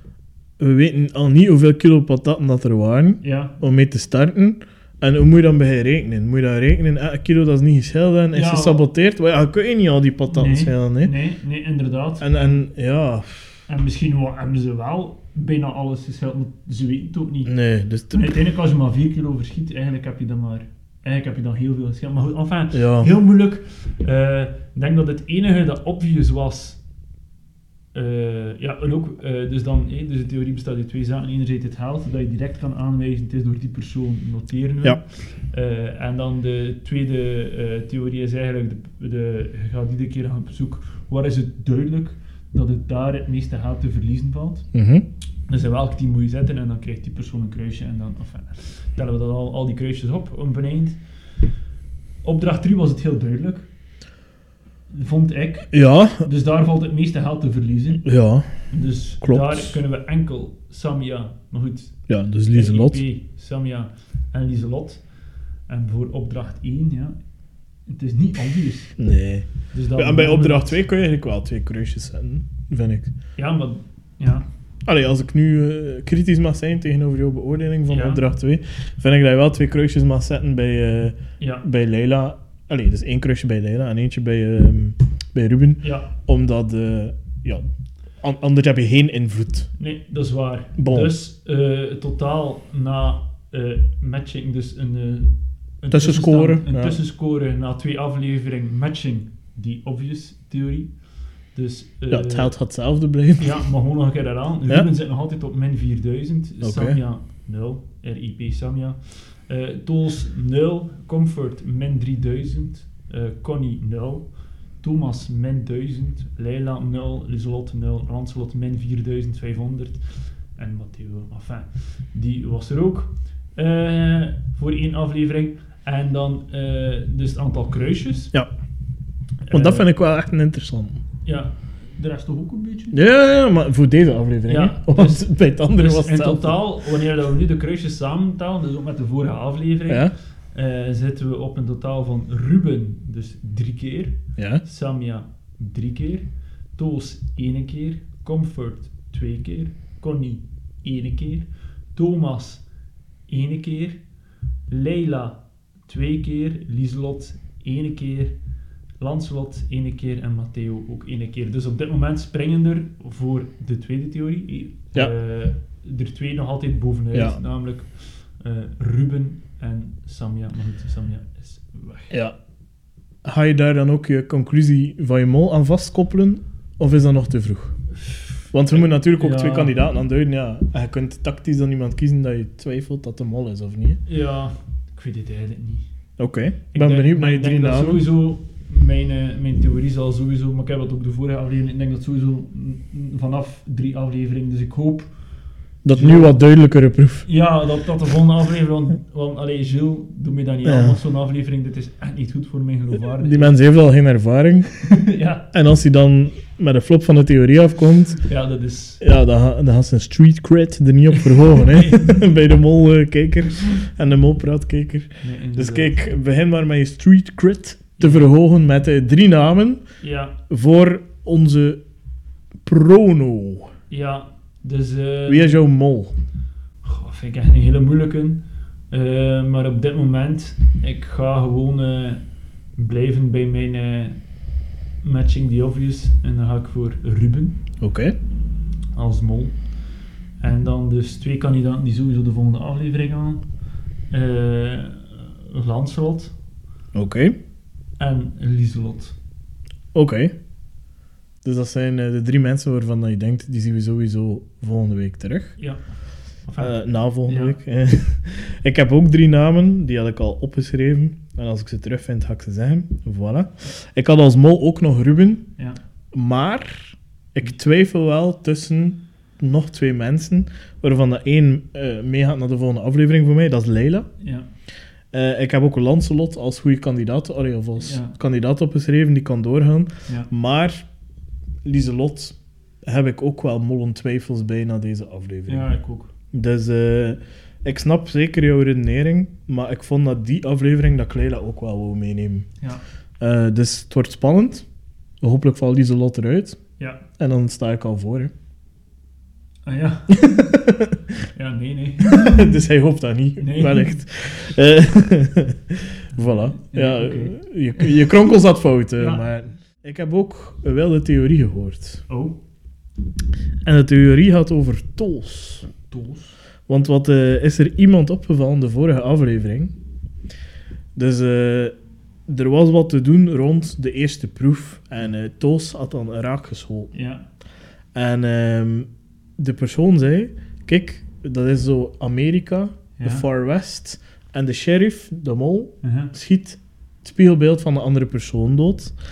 we weten al niet hoeveel kilo patatten dat er waren Ja. om mee te starten. En hoe moet je dan bij rekenen? Moet je dan rekenen, elk kilo dat is niet geschilderd en is Ja. gesaboteerd? Want ja, kun je niet al die patatten Nee, schillen, hè? nee, nee, inderdaad. En, en ja, En misschien wa- hebben ze wel bijna alles gescheld, maar ze weten het ook niet. nee, dus... En uiteindelijk, als je maar 4 kilo verschiet, eigenlijk heb je dan maar Eigenlijk heb je dan heel veel verschillen. Maar goed, enfin, Ja. heel moeilijk. Eh, ik denk dat het enige dat obvious was. eh, ja, en ook, eh, dus dan, eh, dus de theorie bestaat uit twee zaken. Enerzijds het health, dat je direct kan aanwijzen, het is door die persoon, noteren we. Ja. Eh, en dan de tweede eh, theorie is eigenlijk, de, de, je gaat iedere keer gaan op zoek, waar is het duidelijk dat het daar het meeste geld te verliezen valt. Mhm. Dus in welk team moet je zetten en dan krijgt die persoon een kruisje en dan enfin, tellen we dat al, al die kruisjes op op een eind. Opdracht 3 was het heel duidelijk, vond ik. Ja, Dus daar valt het meeste geld te verliezen. ja, Dus Klopt. daar kunnen we enkel Samia, maar goed, ja, dus Lieselot. RIP, Samia en Lieselot. En voor opdracht 1, ja, het is niet obvious. Nee. Dus dat Ja, en bij opdracht 2 kun je eigenlijk wel twee kruisjes zetten, vind ik. Ja, maar ja, Allee, als ik nu eh, kritisch mag zijn tegenover jouw beoordeling van Ja. opdracht 2, vind ik dat je wel twee kruisjes mag zetten bij, eh, ja, bij Leila. Allee, dus één kruisje bij Leila en eentje bij, ehm, bij Ruben. ja, Omdat, eh, ja, an- anders heb je geen invloed. nee, dat is waar. Bon. Dus eh, totaal na eh, matching, dus een, eh, een Tussenscore, tussenstand- Een ja. tussenscore na twee afleveringen matching die obvious theorie. Dus, eh, ja, het geld gaat hetzelfde blijven. Ja, maar gewoon nog een keer herhalen. Ja? Ruben zit nog altijd op min 4000. Oké. Samia 0. RIP Samia. Eh Tools 0. Comfort min 3000. Eh, Connie 0. Thomas min 1000. Leila 0. Lislot 0. Lancelot min 4500. En Matteo, enfin, die was er ook. eh, voor één aflevering. En dan eh, dus het aantal kruisjes. Ja, want dat Eh, vind ik wel echt een interessant. Ja, de rest toch ook een beetje? Ja, ja, ja, maar voor deze aflevering. Ja, hè. Want bij het andere Dus was in het hetzelfde. totaal, wanneer dat we nu de kruisjes samentellen, dus ook met de vorige aflevering, Ja, eh, zitten we op een totaal van Ruben, dus drie keer, ja. Samia drie keer, Toos één keer, Comfort twee keer, Connie één keer, Thomas één keer, Leila twee keer, Lieslot één keer, Lanslot één keer en Matteo ook één keer. Dus op dit moment springen er voor de tweede theorie Ja. eh, er twee nog altijd bovenuit, Ja. namelijk eh, Ruben en Samia. Maar goed, Samia is weg. Ja. Ga je daar dan ook je conclusie van je mol aan vastkoppelen? Of is dat nog te vroeg? Want we moeten natuurlijk ook Ja. twee kandidaten aanduiden. Ja. En je kunt tactisch dan iemand kiezen dat je twijfelt dat de mol is of niet. hè. Ja, ik weet het eigenlijk niet. Oké, ik ben denk- benieuwd naar je ik denk drie dat namen. Sowieso, mijn, eh, mijn theorie zal sowieso, maar ik heb het ook de vorige aflevering, ik denk dat sowieso mm, mm, vanaf drie afleveringen, dus ik hoop Dat nu wat duidelijkere proef. ja, dat, dat de volgende aflevering, want, want allee, Gilles, doe me dat niet Ja. aan, want zo'n aflevering, dit is echt niet goed voor mijn geloofwaardigheid. Die mens heeft al geen ervaring. ja, En als hij dan met een flop van de theorie afkomt, ja, dat is... ja, dan, ga- dan gaat zijn street cred er niet op verhogen. Hè? Bij de mol-kijker en de molpraatkijker. nee, Dus inderdaad. kijk, begin maar met je street cred te verhogen met eh, drie namen Ja, voor onze prono. ja, dus... eh, Wie is jouw mol? Goh, vind ik echt een hele moeilijke. Eh, maar op dit moment, ik ga gewoon eh, blijven bij mijn eh, matching the obvious. En dan ga ik voor Ruben Oké. als mol. En dan dus twee kandidaten die sowieso de volgende aflevering gaan. Eh Lanslot Oké. en Lieselot. Oké. Dus dat zijn eh, de drie mensen waarvan dat je denkt, die zien we sowieso volgende week terug. Ja. Enfin, Eh, na volgende Ah. Ja. week. eh. ik heb ook drie namen, die had ik al opgeschreven. En als ik ze terugvind, ga ik ze zeggen. Voilà. Ik had als mol ook nog Ruben. ja. Maar ik twijfel wel tussen nog twee mensen, waarvan de één eh, meegaat naar de volgende aflevering voor mij, dat is Leila. Ja. Eh, ik heb ook Lancelot als goede kandidaat, allee, of als Ja. kandidaat opgeschreven, die kan doorgaan. Ja. Maar Lieselot heb ik ook wel mollen twijfels bij na deze aflevering. ja, ik ook. Dus eh, ik snap zeker jouw redenering, maar ik vond dat die aflevering dat ik Leila ook wel wou meenemen. Ja. Eh, dus het wordt spannend. Hopelijk valt Lieselot eruit. Ja. En dan sta ik al voor. hè. Ah, ja. ja, nee, nee. dus hij hoopt dat niet, Nee. wellicht. Eh, voilà. Ja, Ja, oké. je, je kronkels had fout, eh, Ja. maar... Ik heb ook wel de theorie gehoord. Oh, En de theorie gaat over tolls. Toos. Want wat eh, is er iemand opgevallen de vorige aflevering? Dus eh, er was wat te doen rond de eerste proef. En eh, Toos had dan raak geschoten. Ja. En ehm, de persoon zei: Kijk, dat is zo Amerika, ja. de Far West. En de sheriff, de mol, Aha. schiet het spiegelbeeld van de andere persoon dood.